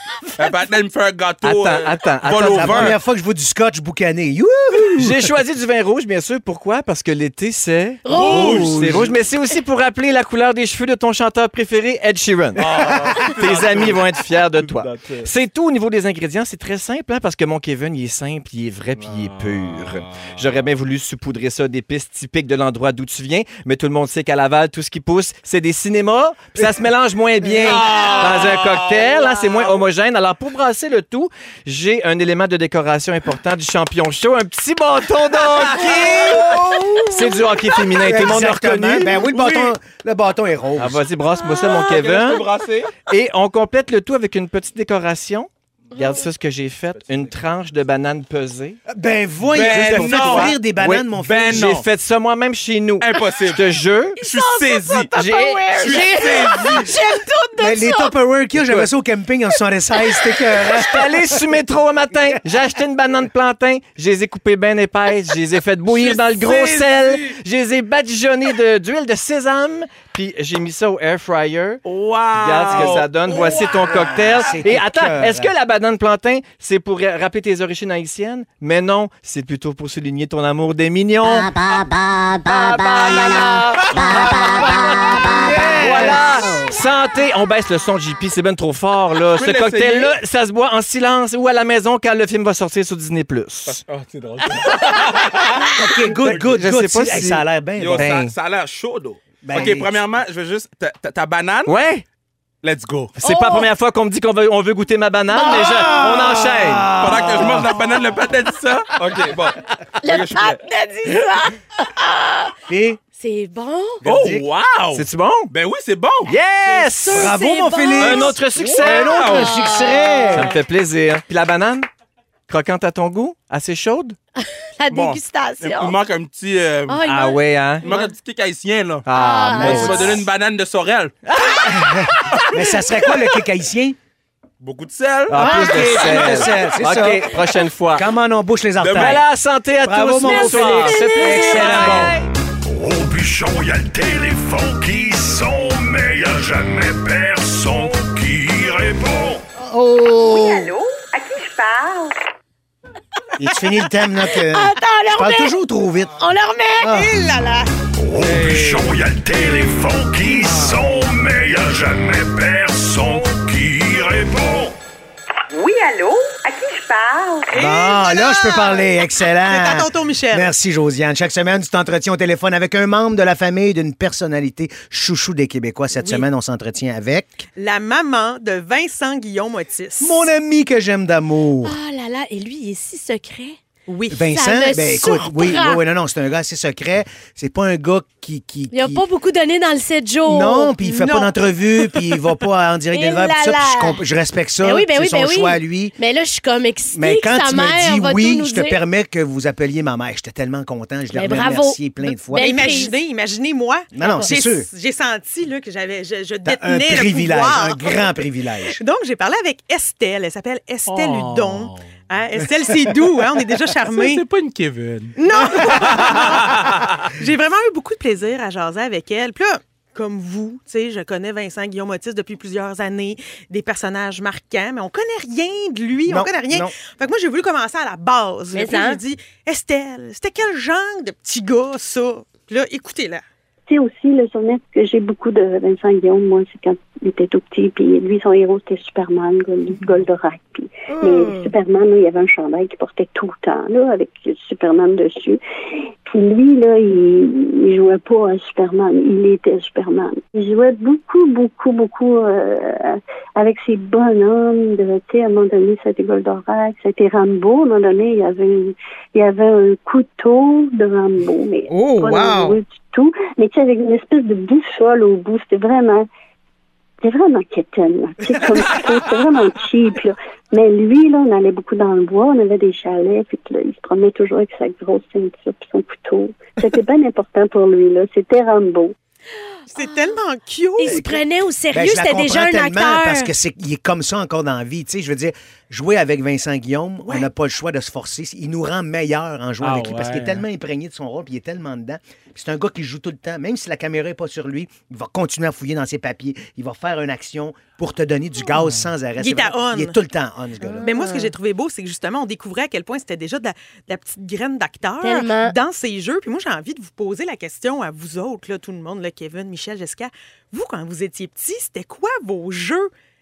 Euh, Maintenant, il me fait un gâteau. euh, Attends, attends, vol attends, au la La vent. première fois que je vois du scotch boucané. Youhou! J'ai choisi du vin rouge, bien sûr. Pourquoi? Parce que l'été, c'est... Rouge! C'est rouge, mais c'est aussi pour rappeler la couleur des cheveux de ton chanteur préféré, Ed Sheeran. Ah, Tes amis vont être fiers de toi. C'est tout au niveau des ingrédients. C'est très simple, hein, parce que mon Kevin, il est simple, il est vrai, puis il est pur. J'aurais bien voulu saupoudrer ça d'épices typiques de l'endroit d'où tu viens, mais tout le monde sait qu'à Laval, tout ce qui pousse, c'est des cinémas, puis ça se mélange moins bien dans un cocktail. hein, c'est moins homogène. Alors, pour brasser le tout, j'ai un élément de décoration important du champion chaud, un petit bâton de hockey. C'est du hockey féminin. Tout le monde a Exactement. reconnu. Ben oui, le bâton, le bâton est rose. Ah, vas-y, brasse-moi ça, mon Je Kevin. peux brasser. Et on complète le tout avec une petite décoration. Regarde ça, ce que j'ai fait. Une tranche de banane pesée. Ben voyons, Ben je te fais non. ouvrir des bananes, Oui, mon frère. Ben J'ai non. fait ça moi-même chez nous. Je Impossible. te jure. Je suis saisi. J'ai... Je suis saisi. Ben, les Tupperware qu'il y a, j'avais ça au camping en 76, c'était écœurant. J'étais allé sur métro un matin, j'ai acheté une banane plantain, je les ai coupées bien épaisses, je les ai faites bouillir dans le gros saisi. sel, je les ai badigeonnées de- d'huile de sésame, puis j'ai mis ça au air fryer. Wow. Regarde ce que ça donne. Voici ton cocktail. Et attends, écœurant. est-ce que la banane plantain, c'est pour ra- rappeler tes origines haïtiennes? Mais non, c'est plutôt pour souligner ton amour des mignons. Ah, bah, Voilà! Santé! On baisse le son, JP, c'est ben trop fort, là. peux Ce l'essayer? cocktail-là, ça se boit en silence ou à la maison quand le film va sortir sur Disney+. Ah, c'est drôle. OK, good, good, ben, Je good. sais pas Hey, si- ça a l'air bien. Yo, bon. ça, Ben. ça a l'air chaud, d'eau. Ben. OK, premièrement, je veux juste... Ta, ta- ta banane, Ouais! let's go. C'est pas la première fois qu'on me dit qu'on veut, on veut goûter ma banane, mais je- on enchaîne. Pendant que je mange la banane, le pâte a dit ça. OK, bon. Ok, je suis prêt. T'as dit ça? Et C'est bon? Oh, Verdict. wow! C'est-tu bon? Ben oui, c'est bon! Yes! bravo, C'est mon bon. Félix. Un autre succès! Wow! Un autre succès. Ça me fait plaisir. Puis la banane? Croquante à ton goût? Assez chaude? La Bon. Il dégustation. manque un petit... euh, Ah, il Ah manque- ouais, hein? Il manque un petit kick haïtien, là. Ah, Ah, Moi, maudit. tu m'as donné une banane de sorel. Ah, Mais ça serait quoi le kick haïtien? Beaucoup de sel. Ah, plus ok, de sel. plus de sel, c'est OK, prochaine fois. Comment on bouche les artères? Voilà, santé à Bravo, tous. mon Merci, Félix. Félix. C'est plaisir. Bye. Excellent. Au bûchon, y a le téléphone qui sonne, mais y a jamais personne qui répond. Allô? À qui je parle? Et tu finis le thème, là, que... Attends, Je on le parle remet. toujours trop vite. On le remet. Au bûchon, y a le téléphone qui sonne, mais y a jamais personne qui répond. Oui, allô? À qui je parle? Bon, Ah, là, je peux parler. Excellent. C'est à ton tour, Michel. Merci, Josiane. Chaque semaine, tu t'entretiens au téléphone avec un membre de la famille d'une personnalité chouchou des Québécois. Cette semaine, on s'entretient avec La maman de Vincent Guillaume Otis. mon ami que j'aime d'amour. Ah là là, et lui, il est si secret. Oui. Vincent, me ben écoute, surprend. oui, oui, oui, non, non, c'est un gars assez secret. C'est pas un gars qui. qui Il n'a qui- pas beaucoup donné dans le 7 jours. Non, puis il fait pas Non. d'entrevue, puis il va pas en direct Et des verres, puis ça, Oh, là puis je, là. comp- je respecte ça. Ben oui, ben c'est oui, son ben oui. choix à lui. Mais là, je suis comme excitée. Mais quand que sa tu mère me va dis tout oui, nous je te dire. permets que vous appeliez ma mère. J'étais tellement content, je l'ai Mais bravo. Ben, remercié plein de fois. Belle Imaginez, imaginez moi. Non, non, c'est sûr. J'ai senti là, que j'avais, je, je T'as un détenais le privilège, pouvoir. un grand privilège. Donc, j'ai parlé avec Estelle. Elle s'appelle Estelle Oh. Hudon. Hein, Estelle, c'est doux. hein, on est déjà charmés. C'est pas une Kevin. Non! J'ai vraiment eu beaucoup de plaisir à jaser avec elle. Puis là, comme vous, tu sais, je connais Vincent Guillaume Otis depuis plusieurs années, des personnages marquants, mais on connaît rien de lui, Non, on connaît rien. non. Fait que moi, j'ai voulu commencer à la base. Mais Puis hein. j'ai dit, Estelle, c'était quel genre de petit gars, ça? Puis là, écoutez-la. Tu sais aussi, le souvenir que j'ai beaucoup de Vincent Guillaume, moi, c'est quand il était tout petit, puis lui, son héros, c'était Superman, Gold- Goldorak. Puis, Mais Superman, là, il y avait un chandail qu'il portait tout le temps, là, avec Superman dessus. Puis lui, là, il, il jouait pas à Superman, il était Superman. Il jouait beaucoup, beaucoup, beaucoup euh, avec ses bonhommes. de- Tu sais, à un moment donné, c'était Goldorak, c'était Rambo. À un moment donné, il y avait, une- il y avait un couteau de Rambo, mais Oh, pas dangereux du tout. Mais tu sais, avec une espèce de boussole au bout, c'était vraiment. C'était vraiment quétaine, là. Tu sais, comme ça, c'était vraiment cheap, là. Mais lui, là, on allait beaucoup dans le bois, on avait des chalets, puis là, il se promenait toujours avec sa grosse ceinture puis son couteau. C'était bien important pour lui, là. C'était Rambo. C'est tellement cute! Il se prenait au Ben, sérieux, je la c'était comprends déjà un tellement acteur. parce que c'est il est comme ça encore dans la vie, tu sais, je veux dire jouer avec Vincent Guillaume, on n'a pas le choix de se forcer. Il nous rend meilleurs en jouant Ah avec lui parce qu'il est ouais. tellement imprégné de son rôle, puis il est tellement dedans. Puis C'est un gars qui joue tout le temps. Même si la caméra n'est pas sur lui, il va continuer à fouiller dans ses papiers. Il va faire une action pour te donner du gaz sans arrêt. Il C'est est à vraiment- on. Il est tout le temps on, ce gars-là. Mais Ben, moi, ce que j'ai trouvé beau, c'est que justement, on découvrait à quel point c'était déjà de la, de la petite graine d'acteur Tellement. dans ces jeux. Puis moi, j'ai envie de vous poser la question à vous autres, là, tout le monde, là, Kevin, Michel, Jessica. Vous, quand vous étiez petit, c'était quoi vos jeux?